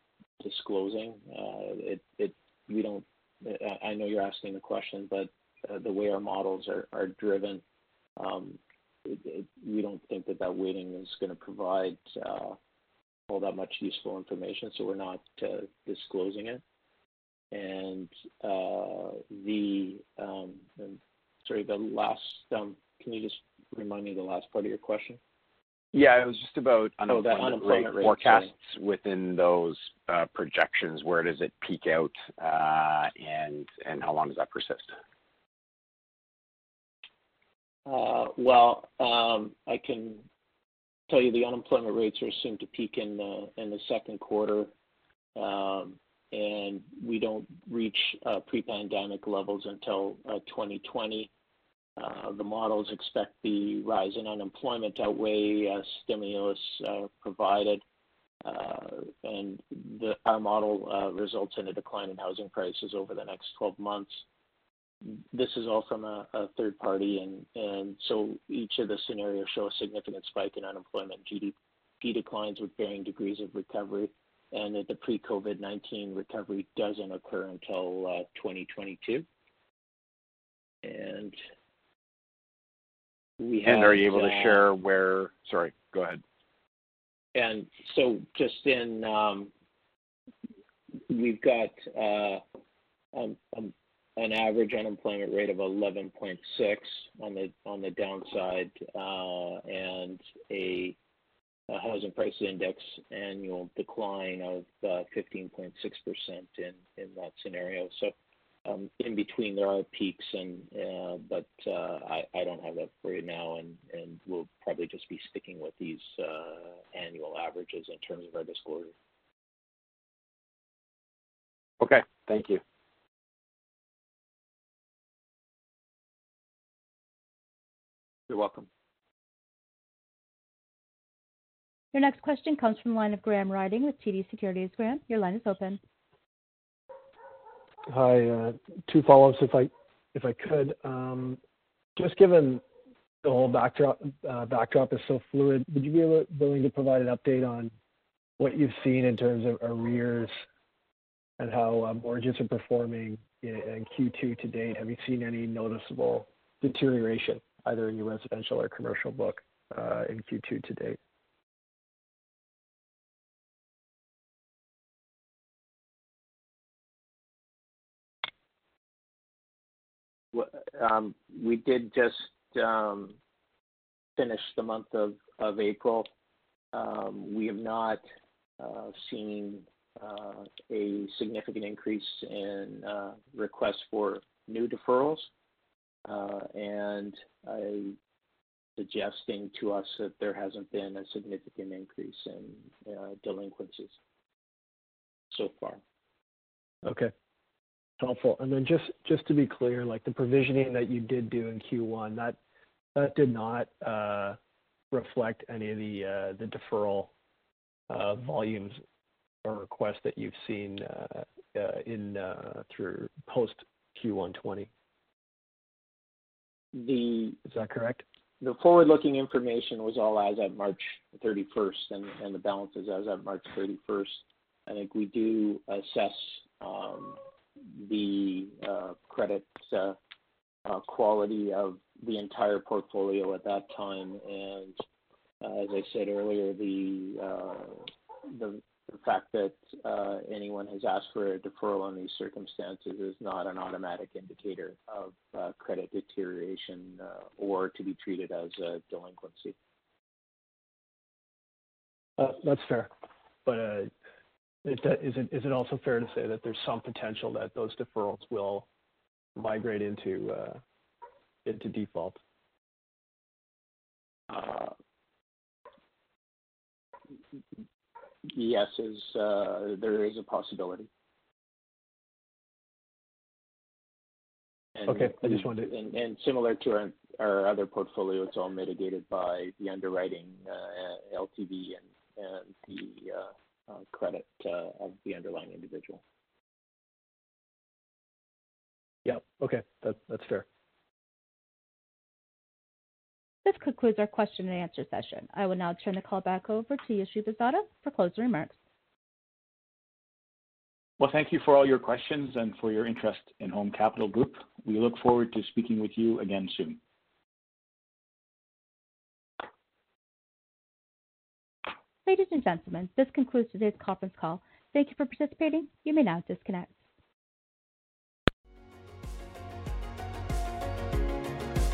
disclosing. Uh, it, it, we don't. I know you're asking the question, but uh, the way our models are are driven, um, we don't think that that weighting is going to provide uh, all that much useful information, so we're not disclosing it. And the, um, sorry, the last um, can you just remind me the last part of your question? Yeah, it was just about oh, unemployment rate. Oh, unemployment rate. forecasts within those uh, projections. Where does it peak out, uh, and and how long does that persist? Uh, well, um, I can tell you the unemployment rates are assumed to peak in the second quarter, um, and we don't reach pre-pandemic levels until 2020. Uh, the models expect the rise in unemployment to outweigh uh, stimulus uh, provided, and our model results in a decline in housing prices over the next 12 months. This is all from a third party, and so each of the scenarios show a significant spike in unemployment, GDP declines with varying degrees of recovery, and that the pre-COVID-19 recovery doesn't occur until 2022. And are you able to share uh, where Sorry, go ahead. And so just in, um, we've got uh, um, um, an average unemployment rate of 11.6 on the downside, uh, and a housing price index annual decline of 15.6% in that scenario. In between, there are peaks, and uh, but uh, I I don't have that for you now, and and we'll probably just be sticking with these uh, annual averages in terms of our disclosure. Okay. Thank you. You're welcome. Your next question comes from the line of Graham Ryding with TD Securities. Graham, your line is open. Hi. Uh, two follow-ups if I if I could. Um, just given the whole backdrop uh, backdrop is so fluid, would you be willing to provide an update on what you've seen in terms of arrears and how uh, mortgages are performing in, in Q2 to date? Have you seen any noticeable deterioration either in your residential or commercial book in Q2 to date? Um, we did just um, finish the month of, of April. Um, we have not uh, seen uh, a significant increase in uh, requests for new deferrals, uh, and I suggesting to us that there hasn't been a significant increase in uh, delinquencies so far. Okay helpful. And then just just to be clear, like the provisioning that you did do in Q1, that that did not uh, reflect any of the uh, the deferral uh, volumes or requests that you've seen in through post Q1 20. The Is that correct? The forward-looking information was all as of March 31st, and, and the balances as of March 31st. I think we do assess um, the uh, credit uh, uh, quality of the entire portfolio at that time. And uh, as I said earlier, the uh, the fact that uh, anyone has asked for a deferral in these circumstances is not an automatic indicator of credit deterioration or to be treated as a delinquency. That's fair. But is it also fair to say that there's some potential that those deferrals will migrate into uh, into default? Uh, yes, is uh, there is a possibility. And okay, I just wanted. And, and similar to our, our other portfolio, it's all mitigated by the underwriting LTV and and the credit uh, of the underlying individual. Yeah. Okay. That, that's fair. This concludes our question and answer session. I will now turn the call back over to Yousry Bissada for closing remarks. Well, thank you for all your questions and for your interest in Home Capital Group. We look forward to speaking with you again soon. Ladies and gentlemen, this concludes today's conference call. Thank you for participating. You may now disconnect.